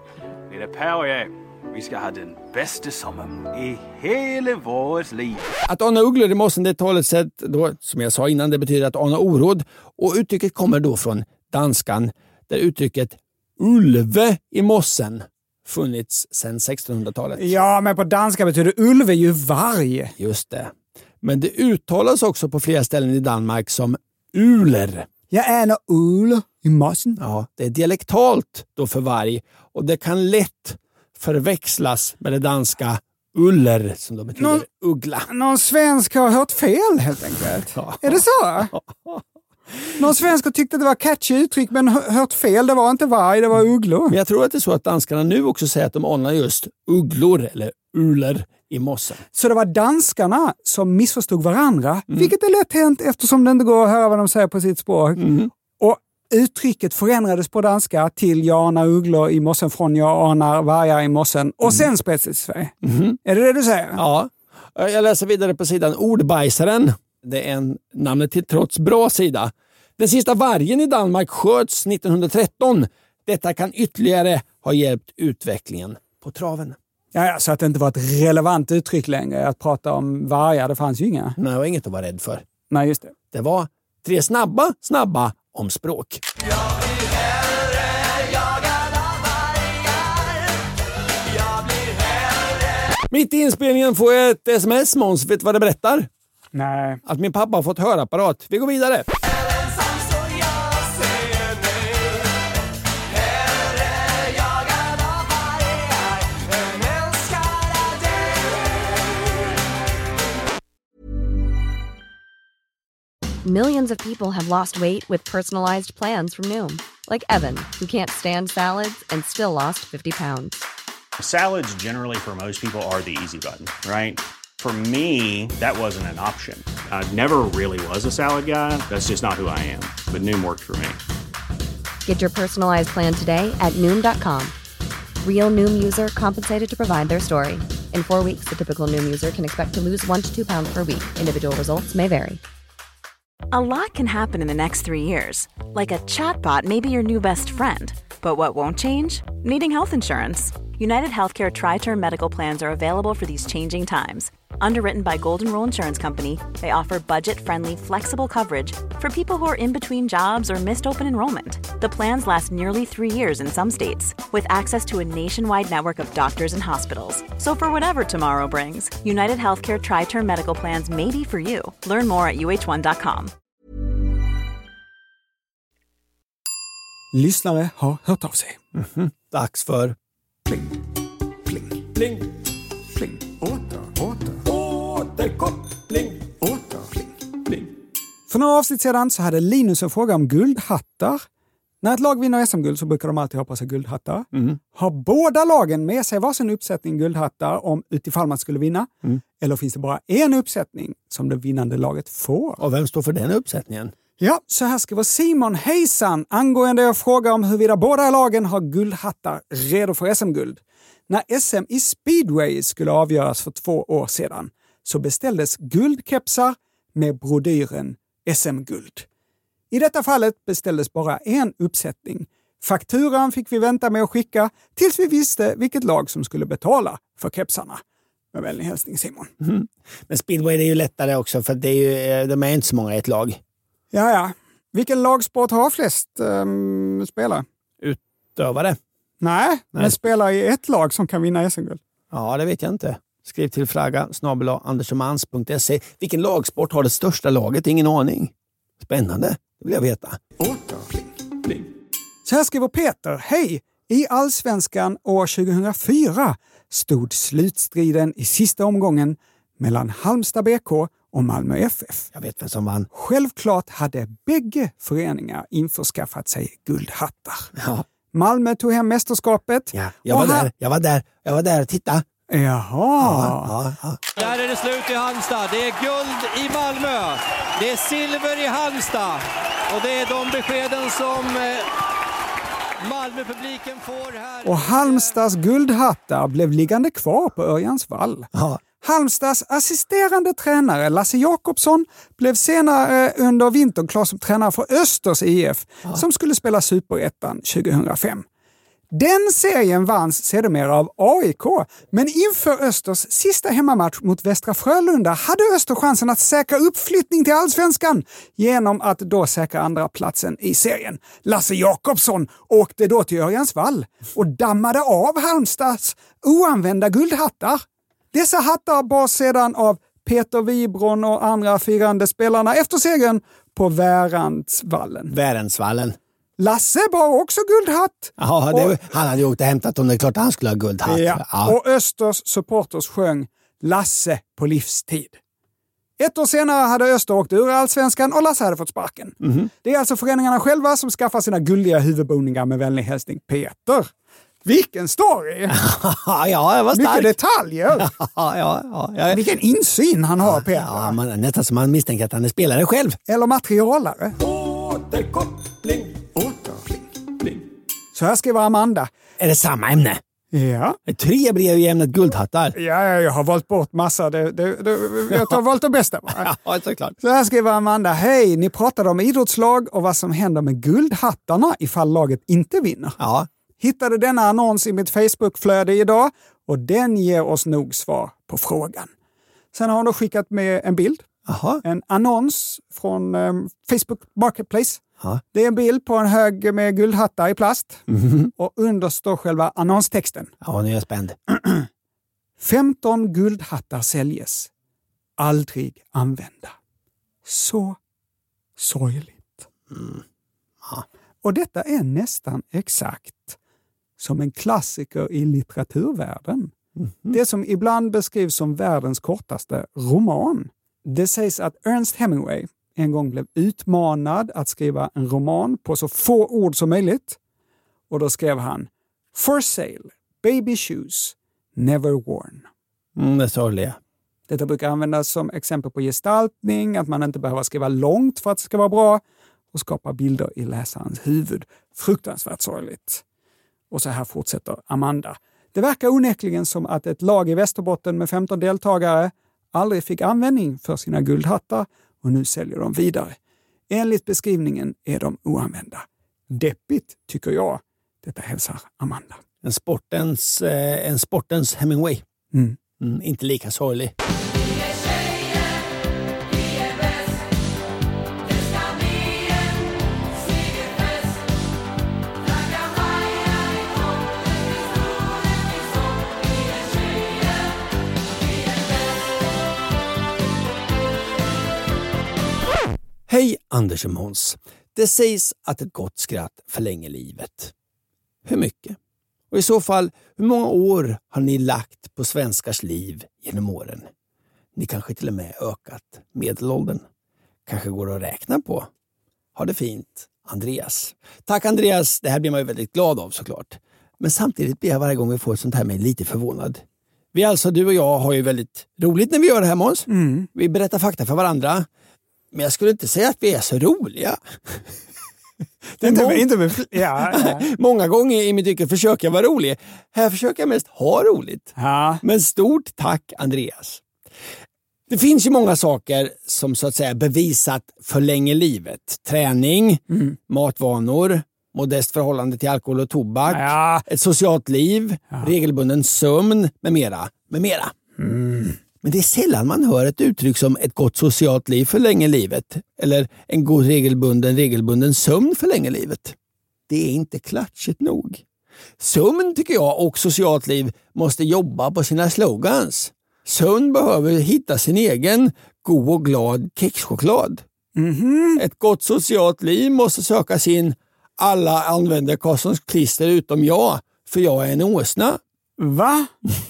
Det är Per och jag. Vi ska ha den bästa sommaren i hela vårt liv. Att ana ugglor i mossen det är talesätt då, som jag sa innan, det betyder att ana oråd. Och uttrycket kommer då från danskan där uttrycket ulve i mossen funnits sedan 1600-talet. Ja, men på danska betyder ulve ju varg. Just det. Men det uttalas också på flera ställen i Danmark som uler. Jag äter ul i mossen. Ja, det är dialektalt då för varg och det kan lätt förväxlas med det danska uller som då betyder Någon- uggla. Någon svensk har hört fel helt enkelt. Ja. Är det så? Någon svensk har tyckt att det var catchy uttryck men hö- hört fel. Det var inte varg, det var ugglor. Men jag tror att det är så att danskarna nu också säger att de anar just ugglor eller uler i mossen. Så det var danskarna som missförstod varandra, vilket är lätt hänt eftersom det inte går att höra vad de säger på sitt språk. Och uttrycket förändrades på danska till jag anar ugglor i mossen från jag anar vargar i mossen och sen spreds det till Sverige. Är det det du säger? Ja. Eh, Jag läser vidare på sidan Ordbajsaren. Det är en namnet till trots bra sida. Den sista vargen i Danmark sköts 1913. Detta kan ytterligare ha hjälpt utvecklingen på traven. Ja, ja, så att det inte var ett relevant uttryck längre att prata om vargar. Det fanns ju inga. Men jag har inget att vara rädd för. Nej, just det. Det var tre snabba, snabba om språk. Mitt i inspelningen får jag ett sms, Måns. Vet du vad det berättar? Nej. Att min pappa har fått hörapparat. Vi går vidare. Millions of people have lost weight with personalized plans from Noom, like Evan, who can't stand salads and still lost 50 pounds. Salads, generally, for most people, are the easy button, right? For me, that wasn't an option. I never really was a salad guy. That's just not who I am. But Noom worked for me. Get your personalized plan today at Noom.com. Real Noom user compensated to provide their story. In four weeks, the typical Noom user can expect to lose one to two pounds per week. Individual results may vary. A lot can happen in the next three years. Like a chatbot may be your new best friend. But what won't change? Needing health insurance. United Healthcare Tri Term Medical Plans are available for these changing times. Underwritten by Golden Rule Insurance Company, they offer budget friendly, flexible coverage for people who are in between jobs or missed open enrollment. The plans last nearly three years in some states, with access to a nationwide network of doctors and hospitals. So, for whatever tomorrow brings, United Healthcare Tri Term Medical Plans may be for you. Learn more at uh1.com. Lyssnare har hört av sig. Mhm. Dags för... Pling. Pling. Åter, åter. Återkoppling. För några avsnitt sedan så hade Linus en fråga om guldhattar. När ett lag vinner SM-guld så brukar de alltid ha på sig guldhattar. Mhm. Har båda lagen med sig varsin uppsättning guldhattar om utifall man skulle vinna? Mm. Eller finns det bara en uppsättning som det vinnande laget får? Och vem står för den uppsättningen? Ja, så här skriver Simon Hejsan angående er fråga om huruvida båda lagen har guldhattar redo för SM-guld. När SM i speedway skulle avgöras för två år sedan så beställdes guldkepsar med brodyren SM-guld. I detta fallet beställdes bara en uppsättning. Fakturan fick vi vänta med att skicka tills vi visste vilket lag som skulle betala för kepsarna. Med vänlig hälsning Simon. Men speedway det är ju lättare också för det är ju, eh, de är inte så många i ett lag. Ja, ja. Vilken lagsport har flest ehm, spelare? Dövare? Nej, men spelare i ett lag som kan vinna SM-guld. Ja, det vet jag inte. Skriv till fragga snabel andersomans.se. Vilken lagsport har det största laget? Ingen aning. Spännande. Det vill jag veta. Så här skriver Peter. Hej! I Allsvenskan år 2004 stod slutstriden i sista omgången mellan Halmstad BK och Malmö FF. Jag vet vem som vann. Självklart hade bägge föreningar införskaffat sig guldhattar. Ja. Malmö tog hem mästerskapet. Ja, jag, var och här- där, jag var där, jag var där, titta. Jaha. Ja, ja, Där är det slut i Halmstad. Det är guld i Malmö. Det är silver i Halmstad. Och det är de beskeden som eh, Malmöpubliken får här. Och Halmstads guldhattar blev liggande kvar på Örjans vall. Halmstads assisterande tränare Lasse Jakobsson blev senare under vintern klar som tränare för Östers IF som skulle spela Superettan 2005. Den serien vanns sedermera av AIK, men inför Östers sista hemmamatch mot Västra Frölunda hade Öster chansen att säkra uppflyttning till allsvenskan genom att då säkra andra platsen i serien. Lasse Jakobsson åkte då till Örjansvall och dammade av Halmstads oanvända guldhattar. Dessa hattar bars sedan av Peter Wibron och andra firande spelarna efter segern på Värandsvallen. Värensvallen. Lasse bar också guldhatt Ja, det, Och- han hade ju åkt och hämtat dem. Det är klart han skulle ha guldhatt. Ja. Ja. Och Östers supporters sjöng Lasse på livstid. Ett år senare hade Öster åkt ur allsvenskan och Lasse hade fått sparken. Mhm. Det är alltså föreningarna själva som skaffar sina gulliga huvudboningar med vänlig hälsning Peter. Vilken story! ja, det var starkt. Mycket detaljer! Ja, ja, ja, ja. Vilken insyn han har, Peter! Ja, man, nästan som man misstänker att han är spelare själv. Eller materialare. Så här skriver Amanda. Är det samma ämne? Ja. Det är tre brev i ämnet guldhattar. Ja, ja, jag har valt bort massa. Det, det, det, jag har valt de bästa. va? Ja, såklart. Så här skriver Amanda. Hej, ni pratade om idrottslag och vad som händer med guldhattarna ifall laget inte vinner. Ja. Hittade denna annons i mitt Facebookflöde idag och den ger oss nog svar på frågan. Sen har hon då skickat med en bild. Jaha. En annons från eh, Facebook Marketplace. Ja. Det är en bild på en hög med guldhattar i plast Mhm. och under står själva annonstexten. ja, nu är jag spänd. 15 guldhattar säljes, aldrig använda. Så sorgligt. Och detta är nästan exakt som en klassiker i litteraturvärlden. Det som ibland beskrivs som världens kortaste roman. Det sägs att Ernest Hemingway en gång blev utmanad att skriva en roman på så få ord som möjligt. Och då skrev han For sale, baby shoes, never worn. Mm, det är sorgliga. Detta brukar användas som exempel på gestaltning, att man inte behöver skriva långt för att det ska vara bra och skapa bilder i läsarens huvud. Fruktansvärt sorgligt. Och så här fortsätter Amanda. Det verkar onekligen som att ett lag i Västerbotten med 15 deltagare aldrig fick användning för sina guldhattar och nu säljer de vidare. Enligt beskrivningen är de oanvända. Deppigt, tycker jag. Detta hälsar Amanda. En sportens, eh, en sportens Hemingway. Mm. Mm, inte lika sorglig. Hej Anders och Måns. Det sägs att ett gott skratt förlänger livet. Hur mycket? Och i så fall, hur många år har ni lagt på svenskars liv genom åren? Ni kanske till och med ökat medelåldern? Kanske går att räkna på? Ha det fint, Andreas. Tack Andreas, det här blir man ju väldigt glad av såklart. Men samtidigt blir jag varje gång vi får ett sånt här mejl lite förvånad. Vi alltså, du och jag, har ju väldigt roligt när vi gör det här Måns. Vi berättar fakta för varandra. Men jag skulle inte säga att vi är så roliga. Det är mång- med fl- ja, ja. Många gånger i mitt yrke försöker jag vara rolig. Här försöker jag mest ha roligt. ja. Men stort tack Andreas. Det finns ju många saker som så att säga bevisat förlänger livet. Träning, matvanor, modest förhållande till alkohol och tobak, Ja. ett socialt liv, regelbunden sömn med mera. Med mera. Men det är sällan man hör ett uttryck som ett gott socialt liv förlänger livet eller en god regelbunden regelbunden sömn förlänger livet. Det är inte klatschigt nog. Sömn tycker jag och socialt liv måste jobba på sina slogans. Sömn behöver hitta sin egen god och glad kexchoklad. Ett gott socialt liv måste söka sin alla använder Karlssons klister utom jag, för jag är en åsna. Va?